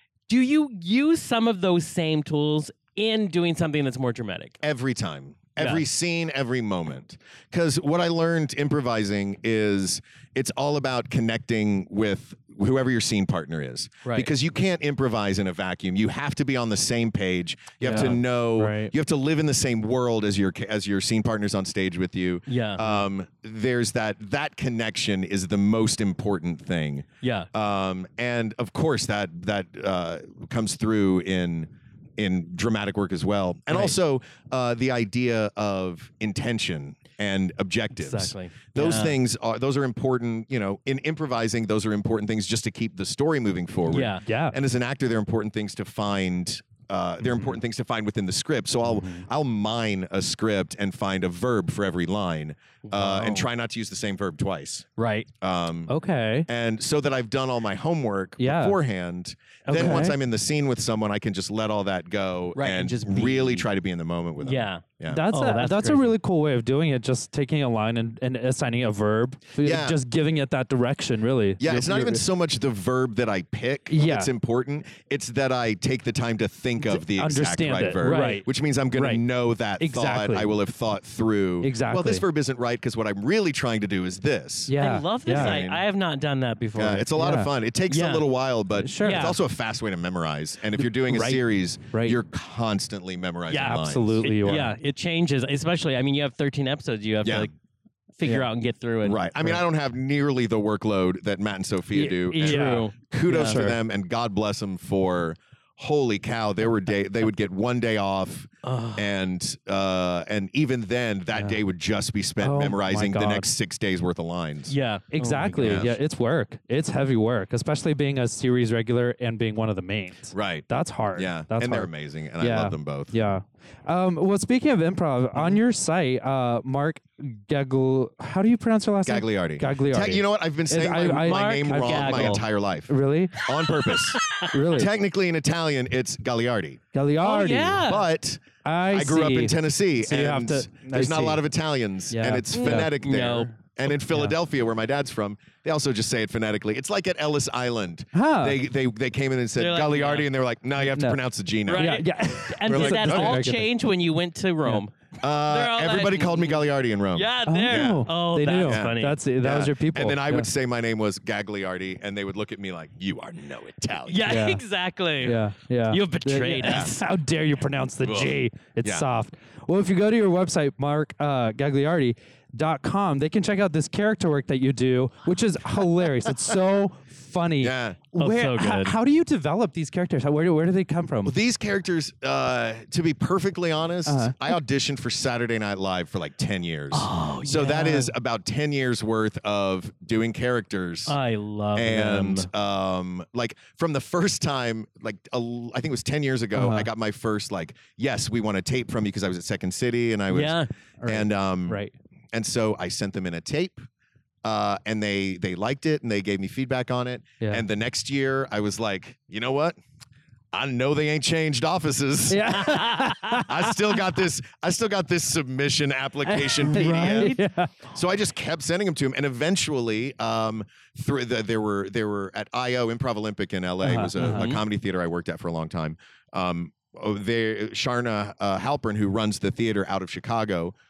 Do you use some of those same tools in doing something that's more dramatic? every time Yeah. every scene every moment because what i learned improvising is it's all about connecting with whoever your scene partner is Right. because you can't improvise in a vacuum you have to be on the same page you have to Yeah. know Right. you have to live in the same world as your ca- as your scene partners on stage with you Yeah. um, there's that that connection is the most important thing yeah. um, and of course that that uh, comes through in in dramatic work as well, and Right. also uh, the idea of intention and objectives. Exactly. Those Yeah. things are those are important. You know, in improvising, those are important things just to keep the story moving forward. Yeah. Yeah. And as an actor, they're important things to find. Uh, they're important things to find within the script. So I'll I'll mine a script and find a verb for every line, uh, and try not to use the same verb twice. right. Um, Okay. and so that I've done all my homework Yeah. beforehand. Then once Okay. I'm in the scene with someone, I can just let all that go Right, and and, just be. really try to be in the moment with them. Yeah. Yeah. That's Oh, a, that's that's, a crazy. really cool way of doing it. Just taking a line and, and assigning a verb. Yeah. Just giving it that direction. Really. Yeah, You're- it's not you're- even so much the verb that I pick Yeah. that's important. It's that I take the time to think of the exact understand right it, verb, right. which means I'm going Right. to know that Exactly. thought. I will have thought through. Well, Exactly. this verb isn't right because what I'm really trying to do is this. Yeah. I love this. yeah. I, I have not done that before. Yeah, it's a lot Yeah. Uh, of fun. It takes Yeah. a little while, but Sure. Yeah. it's also a fast way to memorize. And if you're doing a Right. series, Right. you're constantly memorizing Yeah, lines. Absolutely. you are. yeah, it changes. Especially, I mean, you have 13 episodes. You have to Yeah. like figure Yeah. out and get through it. Right. I mean, I don't have nearly the workload that Matt and Sophia Y- do. yeah. and True. Kudos Sure. to them, and God bless them for. Holy cow! There were day they would get one day off, Ugh. and uh, and even then, that Yeah. day would just be spent Oh, my memorizing the God. next six days worth of lines. Yeah. Exactly. Oh gosh. yeah. It's work. It's heavy work, especially being a series regular and being one of the mains. Right. That's hard. Yeah. That's hard. and they're amazing, and Yeah. I love them both. Yeah. Um, well, speaking of improv, Mm-hmm. on your site, uh, Mark Gaggle, how do you pronounce your last Gagliardi. name? Gagliardi. Te- you know what? I've been saying I- my, I- my Mark name wrong my Gaggle. entire life Really? on purpose. Really? Technically, in Italian, it's Gagliardi, Gagliardi. Oh, yeah. but Ah. I, I, grew up see. in Tennessee, So and you have to- there's I not see. a lot of Italians, Yeah. and it's Mm. phonetic there. No. And in Philadelphia, where my dad's from, they also just say it phonetically. It's like at Ellis Island. Huh. They, they they came in and said They're like, Gagliardi, no. and they were like, "No, you have to No. pronounce the G now." Right. Yeah. Uh, Yeah. And We're did like, that okay, all I get it. change when you went to Rome? They're Uh, all everybody like, called me Gagliardi in Rome. Yeah, Oh, there. Oh, they that's knew. funny. That's that Yeah. was your people. And then I yeah. would say my name was Gagliardi, and they would look at me like, "You are no Italian." yeah, Yeah. exactly. Yeah, yeah. You've betrayed Yeah. us. How dare you pronounce the G? It's Yeah. soft. Well, if you go to your website, Mark uh, Gagliardi. Dot com. They can check out this character work that you do, which is hilarious. it's so funny. Yeah. Oh, Where, so h- How, good. do you develop these characters? How, where, do, where do they come from? Well, these characters, uh, to be perfectly honest, Uh-huh. I auditioned for Saturday Night Live for like 10 years. Oh, so that is about 10 years worth of doing characters. I love them. and um, like from the first time, like a l- I think it was 10 years ago, Uh-huh. I got my first, like, yes, we want a tape from you because I was at Second City and I was. Yeah. And, um, right. and so I sent them in a tape. Uh, and they they liked it and they gave me feedback on it. Yeah. And the next year I was like, you know what? I know they ain't changed offices. yeah. I still got this. I still got this submission application PDF. Right? Yeah. So I just kept sending them to him, and eventually, um, through the, there were there were at IO Improv Olympic in LA Uh-huh, was a, a comedy theater I worked at for a long time. Um, oh, there, Sharna uh, Halpern, who runs the theater out of Chicago,